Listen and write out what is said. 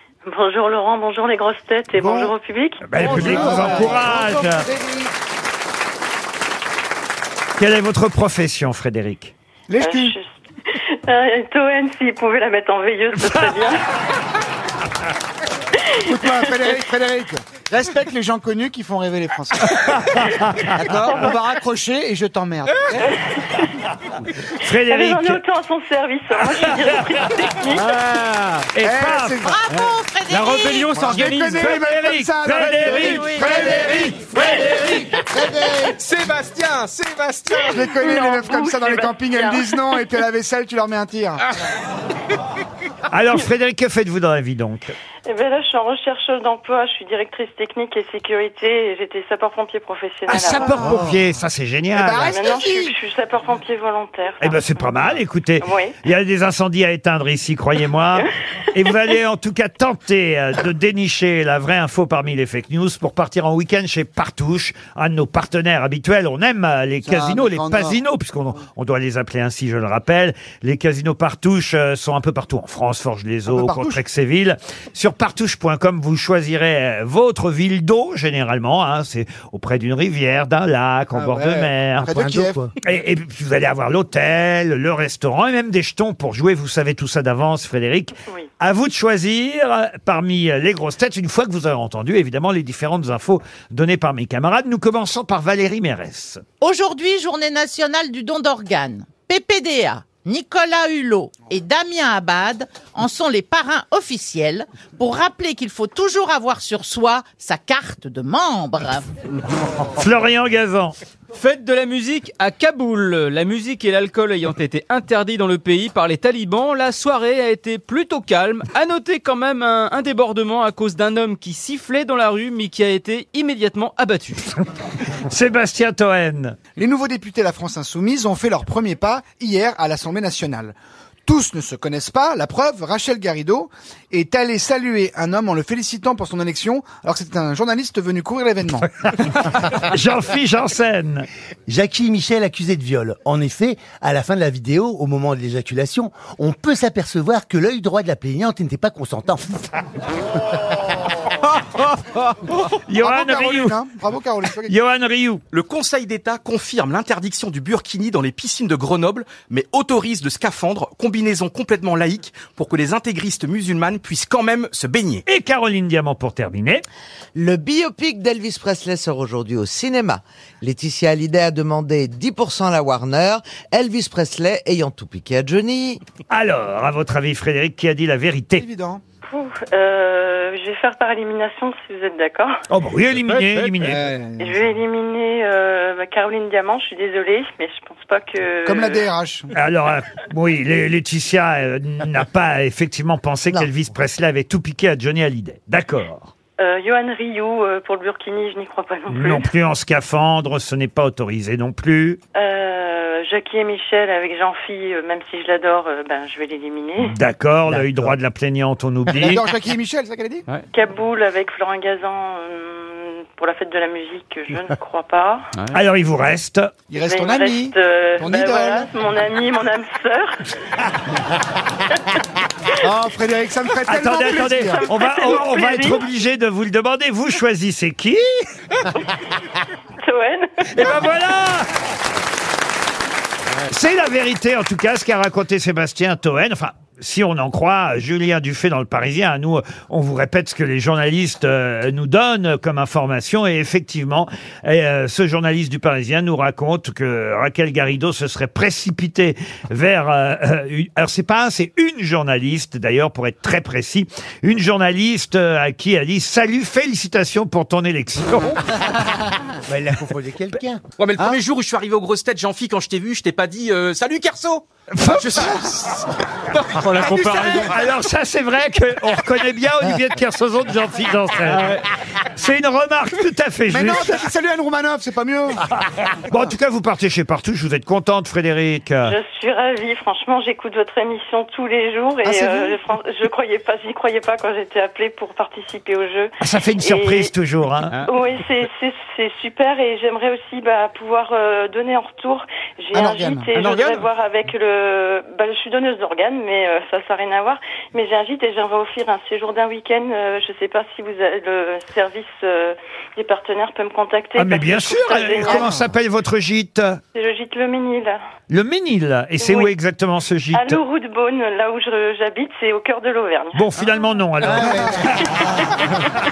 Bonjour Laurent, bonjour les grosses têtes et bonjour au public. Euh, Bah, le public vous encourage. Quelle est votre profession, Frédéric Les ch'tis. Euh, Toen, s'il pouvait la mettre en veilleuse, ce serait bien. Écoute-moi, Frédéric, Frédéric, respecte les gens connus qui font rêver les Français. D'accord On va raccrocher et je t'emmerde. Frédéric. Ah, mais j'en ai autant à son service. Moi, je suis directrice technique. Et paf Bravo, Frédéric La rébellion s'organise. Frédéric, Frédéric, Frédéric, Sébastien, Sébastien. Je les connais, les meufs comme ça dans les campings, elles disent non, et puis à la vaisselle, tu leur mets un tir. Alors Frédéric, que faites-vous dans la vie donc Eh ben là, je suis en recherche d'emploi. Je suis directrice technique et sécurité. Et j'étais sapeur-pompier professionnel. Un avant. Ah, sapeur-pompier, Ah, ça c'est génial. oh. Eh ben, Ouais, maintenant, je suis, je suis sapeur-pompier volontaire. Eh ben c'est pas mal, écoutez. Oui. Il y a des incendies à éteindre ici, croyez-moi. Et vous allez en tout cas tenter euh, de dénicher la vraie info parmi les fake news pour partir en week-end chez Partouche, un de nos partenaires habituels. On aime euh, les C'est un casinos, les grand casinos, puisqu'on on doit les appeler ainsi, je le rappelle. Les casinos Partouche euh, sont un peu partout en France, Forge-les-Eaux, Partouche. Contrexéville. Sur partouche.com, vous choisirez euh, votre ville d'eau, généralement. hein. c'est auprès d'une rivière, d'un lac, en Ah bord de ouais, mer. près de Point d'eau, Kiev. quoi. Et, et puis vous allez avoir l'hôtel, le restaurant et même des jetons pour jouer. Vous savez tout ça d'avance, Frédéric. À vous de choisir euh, parmi les grosses têtes, une fois que vous aurez entendu évidemment les différentes infos données par mes camarades. Nous commençons par Valérie Mérès. Aujourd'hui, journée nationale du don d'organes. PPDA, Nicolas Hulot et Damien Abad en sont les parrains officiels pour rappeler qu'il faut toujours avoir sur soi sa carte de membre. Florian Gazan. Fête de la musique à Kaboul. La musique et l'alcool ayant été interdits dans le pays par les talibans, la soirée a été plutôt calme. À noter quand même un, un débordement à cause d'un homme qui sifflait dans la rue mais qui a été immédiatement abattu. Sébastien Toen. Les nouveaux députés de la France Insoumise ont fait leur premier pas hier à l'Assemblée nationale. Tous ne se connaissent pas. La preuve, Rachel Garrido est allée saluer un homme en le félicitant pour son élection, alors que c'était un journaliste venu couvrir l'événement. Jean-Philippe Janssen. Jackie Michel accusé de viol. En effet, à la fin de la vidéo, au moment de l'éjaculation, on peut s'apercevoir que l'œil droit de la plaignante n'était pas consentant. Ah, Bravo Caroline, hein. Bravo Caroline. Johan Rioux. Le Conseil d'État confirme l'interdiction du burkini dans les piscines de Grenoble, mais autorise le scaphandre, combinaison complètement laïque, pour que les intégristes musulmanes puissent quand même se baigner. Et Caroline Diamant pour terminer. Le biopic d'Elvis Presley sort aujourd'hui au cinéma. Laetitia Hallyday a demandé 10% à la Warner, Elvis Presley ayant tout piqué à Johnny. Alors, à votre avis, Frédéric, qui a dit la vérité Évident. Ouh, euh, je vais faire par élimination si vous êtes d'accord. Oh, bah oui, éliminé, éliminé. Je vais éliminer euh, bah, Caroline Diamant, je suis désolée, mais je pense pas que... DRH. Alors, euh, oui, Lé- Laetitia euh, n'a pas effectivement pensé qu'Elvis Presley avait tout piqué à Johnny Hallyday. D'accord. Euh, Johan Rioux, euh, pour le Burkini, je n'y crois pas non plus. Non plus en scaphandre, ce n'est pas autorisé non plus. Euh, Jackie et Michel avec Jean-Phi, euh, même si je l'adore, euh, ben, je vais l'éliminer. D'accord, l'œil droit de la plaignante, on oublie. J'adore Jackie et Michel, c'est ça qu'elle a dit Kaboul avec Florent Gazan euh, pour la fête de la musique, je ne crois pas. Alors, il vous reste. Il reste Mais ton il me ami, reste, euh, ton ben idole. voilà, mon ami, mon âme sœur. Oh Frédéric, ça me fait tellement Attendez, plaisir. attendez, on va, on, on va être obligé de vous le demander. Vous choisissez qui Toen. Et ben voilà C'est la vérité, en tout cas, ce qu'a raconté Sébastien Toen. Enfin, si on en croit Julien Dufay dans Le Parisien, hein, nous, on vous répète ce que les journalistes euh, nous donnent comme information. Et effectivement, euh, ce journaliste du Parisien nous raconte que Raquel Garrido se serait précipitée vers... euh, euh, une- alors, c'est pas un, c'est une journaliste, d'ailleurs, pour être très précis. Une journaliste euh, à qui elle dit « Salut, félicitations pour ton élection ». Bah, il a confondu quelqu'un. Ouais, mais le Hein premier jour où je suis arrivé au grosses têtes, Jean-Phi, quand je t'ai vu, je t'ai pas dit euh, Salut Carso Je sais- Oh, Ah, la comparaison. Alors ça, c'est vrai qu'on reconnaît bien Olivier de Kersauzon de Jean-Philippe Janssen. C'est une remarque tout à fait Mais non, juste. Euh, t'as dit salut Anne Roumanoff, c'est pas mieux. Bon, en tout cas, vous partez chez partout. Je vous êtes contente, Frédéric. Je suis ravie, franchement, j'écoute votre émission tous les jours et Ah, c'est vrai euh, fran- je croyais pas, j'y croyais pas quand j'étais appelée pour participer au jeu. Ah, ça fait une Et- surprise toujours. Hein. Oui, c'est- c'est c'est super et j'aimerais aussi bah, pouvoir euh, donner en retour. J'ai Un un, organe. gîte et Un je voudrais organe voir avec le. Bah, je suis donneuse d'organes, mais euh, ça, ça n'a rien à voir. Mais j'ai un gîte et j'aimerais offrir un séjour d'un week-end. Euh, je sais pas si vous avez le service euh, des partenaires peut me contacter. Ah, mais parce que bien je sûr. trouve ça euh, génial. Comment s'appelle votre gîte C'est le gîte Le Ménil. Le Ménil. Et c'est Oui. où exactement ce gîte À Louroux-de-Beaune, là où je- j'habite, c'est au cœur de l'Auvergne. Bon, finalement, non, alors.